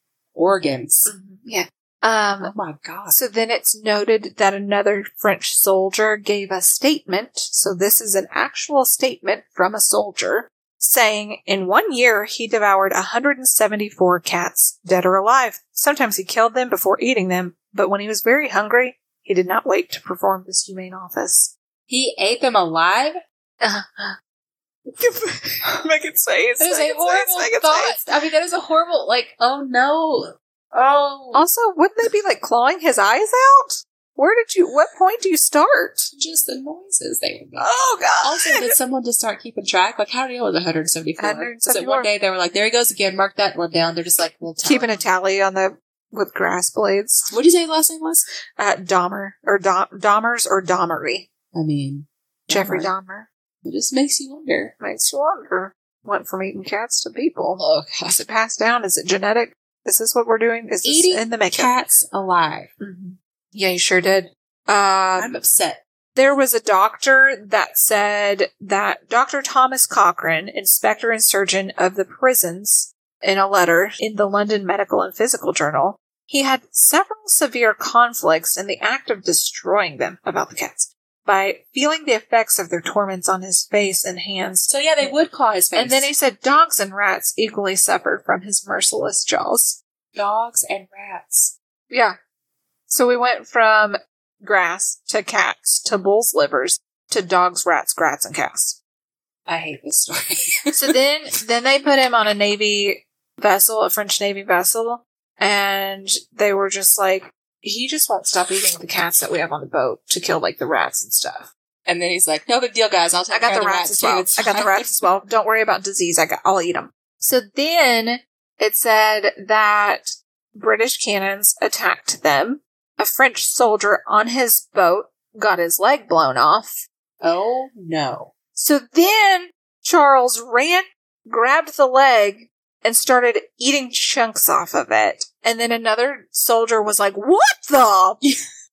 organs. Yeah. Um, Oh my god! Mm-hmm. So then it's noted that another French soldier gave a statement. So this is an actual statement from a soldier saying in one year he devoured 174 cats, dead or alive. Sometimes he killed them before eating them, but when he was very hungry, he did not wait to perform this humane office. He ate them alive. Make it say it. That is a horrible thought. I mean, that is a horrible. Like, oh no, oh, Also, wouldn't they be like clawing his eyes out? Where did you? What point do you start? just the noises they would make. Oh God! Also, did someone just start keeping track? Like, how do you know it was 174? 174. So one day they were like, there he goes again, mark that one down. They're just like, well, keeping a it. tally on the with grass blades. What did you say his last name was? Uh, Dahmer or Dom, Dahmer's or Dahmery. I mean, Jeffrey Dahmer. Dahmer It just makes you wonder. makes you wonder. Went from eating cats to people. Oh, God. Is it passed down? Is it genetic? Is this what we're doing? Is this Eating in the makeup? Cats alive. Mhm. Yeah, you sure did. Uh, I'm upset. there was a doctor that said that Dr. Thomas Cochrane, inspector and surgeon of the prisons, in a letter in the London Medical and Physical Journal, he had several severe conflicts in the act of destroying them about the cats by feeling the effects of their torments on his face and hands. So yeah, they would claw his face. And then he said dogs and rats equally suffered from his merciless jaws. dogs and rats. Yeah. So we went from grass to cats to bulls' livers to dogs, rats, grats, and cats. I hate this story. so then then they put him on a navy vessel a french navy vessel and they were just like he just won't stop eating the cats that we have on the boat to kill like the rats and stuff and then he's like, no big deal, guys. I'll take i got care the of rats as too. well It's i got the fine." rats as well don't worry about disease i got i'll eat them so then it said that british cannons attacked them a french soldier on his boat got his leg blown off Oh no. so then Charles ran, grabbed the leg, and started eating chunks off of it. And then another soldier was like, What the?